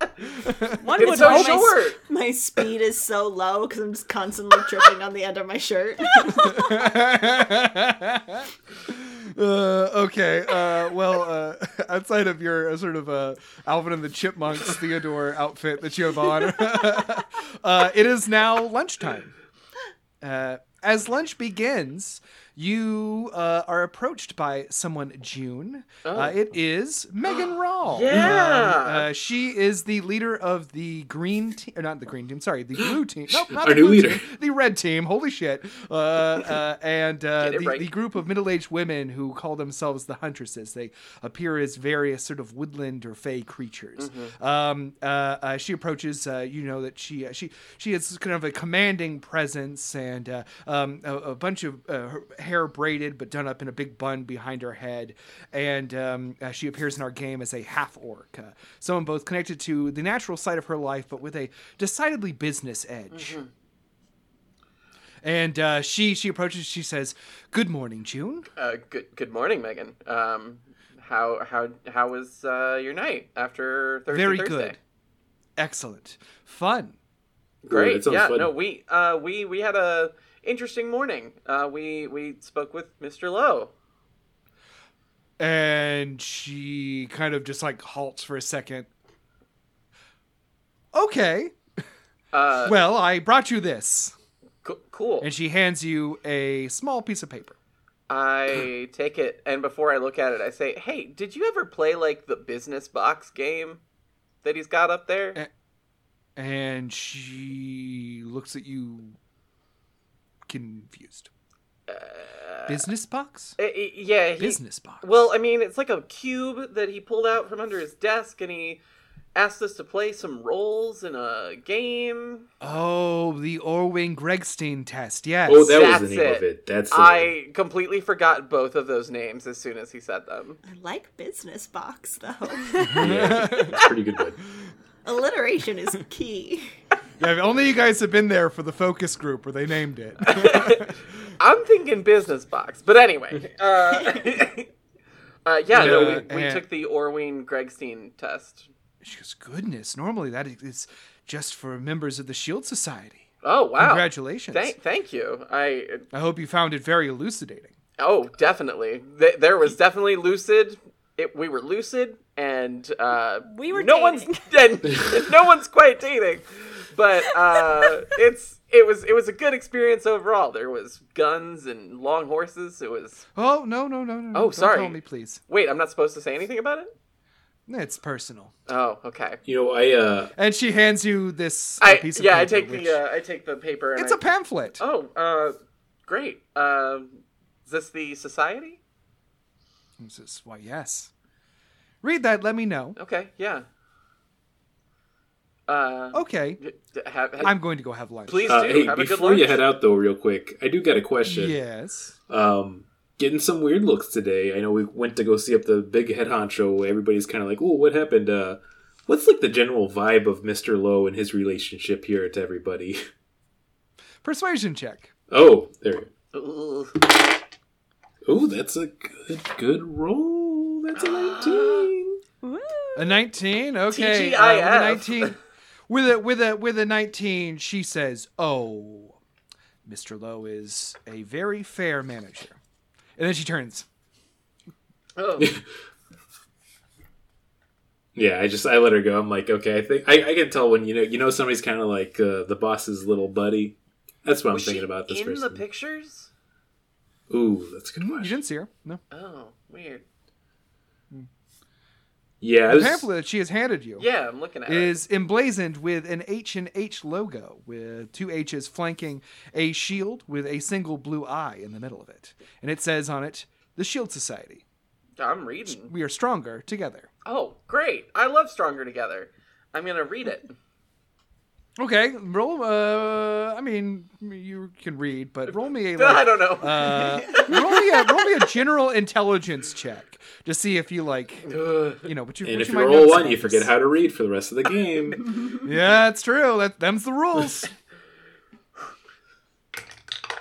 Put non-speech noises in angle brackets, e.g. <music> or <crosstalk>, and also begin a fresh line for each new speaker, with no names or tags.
One
It's
would
so
hope I-
short.
My speed is so low because I'm just constantly tripping on the end of my shirt. <laughs>
uh, okay. Uh, well, uh, <laughs> outside of your uh, sort of uh, Alvin and the Chipmunks Theodore outfit that you have on, <laughs> uh, it is now lunchtime. Uh, as lunch begins, you uh, are approached by someone, June.
Oh.
Uh, it is
<gasps>
Megan Rawl.
Yeah.
Um, uh, she is the leader of the green team, or not the green team, sorry, the blue team. Nope, not
Our
the
new
blue
leader.
team, <laughs> the red team. Holy shit. Uh, uh, and uh,
Get it
the,
right.
the group of middle aged women who call themselves the Huntresses. They appear as various sort of woodland or fey creatures.
Mm-hmm.
Um, uh, uh, she approaches, uh, you know, that she, uh, she, she has kind of a commanding presence and uh, um, a, a bunch of uh, her hair braided but done up in a big bun behind her head. And um, uh, she appears in our game as a half orc, uh, someone both connected to the natural side of her life but with a decidedly business
Mm-hmm.
edge. And uh, she she approaches. She says, "Good morning, June."
Uh, good good morning, Megan. Um, how how how was uh, your night after Thursday?
Very
Thursday?
good, excellent, fun.
Ooh,
Great.
that sounds
yeah.
fun.
No, we uh we we had a interesting morning. Uh, we we spoke with Mr. Lowe.
And she kind of just like halts for a second. Okay,
Uh,
well, I brought you this,
co- cool.
and she hands you a small piece of paper.
I take it, and before I look at it, I say, "Hey, did you ever play like the business box game that he's got up there?"
Eh. And she looks at you, confused. business box.
Eh, eh, yeah, he,
Business box.
Well, I mean, it's like a cube that he pulled out from under his desk, and he asked us to play some roles in a game.
Oh, the Orwin Gregstein test. Yes.
Oh, that was
That's
the name
it.
of it. That's the name.
I completely forgot both of those names as soon as he said them.
I like business box
<laughs>
though.
Yeah, it's pretty good one.
Alliteration is key.
Yeah, if only you guys had been there for the focus group where they named <laughs> it.
I'm thinking business box,
<laughs>
but anyway. Uh, uh, yeah, no, we, we
Yeah.
took the Orween Gregstein test.
she goes, "Goodness, normally that is just for members of the Shield E Society."
Oh wow!
Congratulations.
Thank, thank you. I
I hope you found it very elucidating.
oh, definitely. Th- there was definitely lucid. It, we were lucid, and uh,
We were
no
dating.
one's <laughs> and no one's quite dating, but uh, it's it was it was a good experience overall. There was guns and long horses. It was
Oh no no no no! no.
Oh,
Don't
sorry.
Tell me, please.
wait. I'm not supposed to say anything about it.
It's personal.
Oh, okay.
You know, I uh,
And she hands you this uh,
I
piece of
yeah, I
paper,
take
which-
the uh, I take the paper. And
it's
I-
a pamphlet.
oh, uh, great. Uh, is this the society?
He says, "Why, yes." Read that. Let me know.
Okay, yeah. Uh,
Okay,
d- d- have- have-
I'm going to go have lunch.
please
uh
do
hey,
have a good
before you
lunch. <laughs>
head out though, real quick, I do got a question.
Yes.
Um, getting some weird looks today. I know we went to go see up the big head honcho. Everybody's kind of like, "Oh, what happened?" Uh, what's like the general vibe of Mister Lowe and his relationship here to everybody? <laughs>
Persuasion check.
Oh, there.
Ooh.
Oh, that's a good good roll. That's a nineteen.
Woo.
A nineteen, okay.
TGIF.
uh, with a nineteen, with a with a with a nineteen, she says, "Oh, Mr. Lowe is a very fair manager," and then she turns.
Oh.
Yeah, I just I let her go. I'm like, okay, I think I, I can tell when you know you know somebody's kind of like uh, the boss's little buddy. That's what
Was
I'm
she
thinking about this
in the
person.
pictures?
Ooh, that's a good
You
question.
didn't see her, no.
Oh, weird.
Yeah, I
The
was,
pamphlet that she has handed you
Yeah, I'm looking at it.
is emblazoned with an H and H logo, with two H's flanking a shield with a single blue eye in the middle of it, and it says on it, "The Shield Society.
I'm reading.
We are stronger together."
Oh, great. I love Stronger Together. I'm going to read it.
Okay, roll. Uh, I mean, you can read, <laughs> but roll me a.
<laughs>
Like,
<laughs> I don't know.
Uh, roll, me a, roll me a general intelligence check to see if you like, you know, what you.
and
what you
if you
might
roll
notice
one,
about
you
this.
forget how to read for the rest of
<laughs>
the game.
Yeah, that's true. That them's the rules.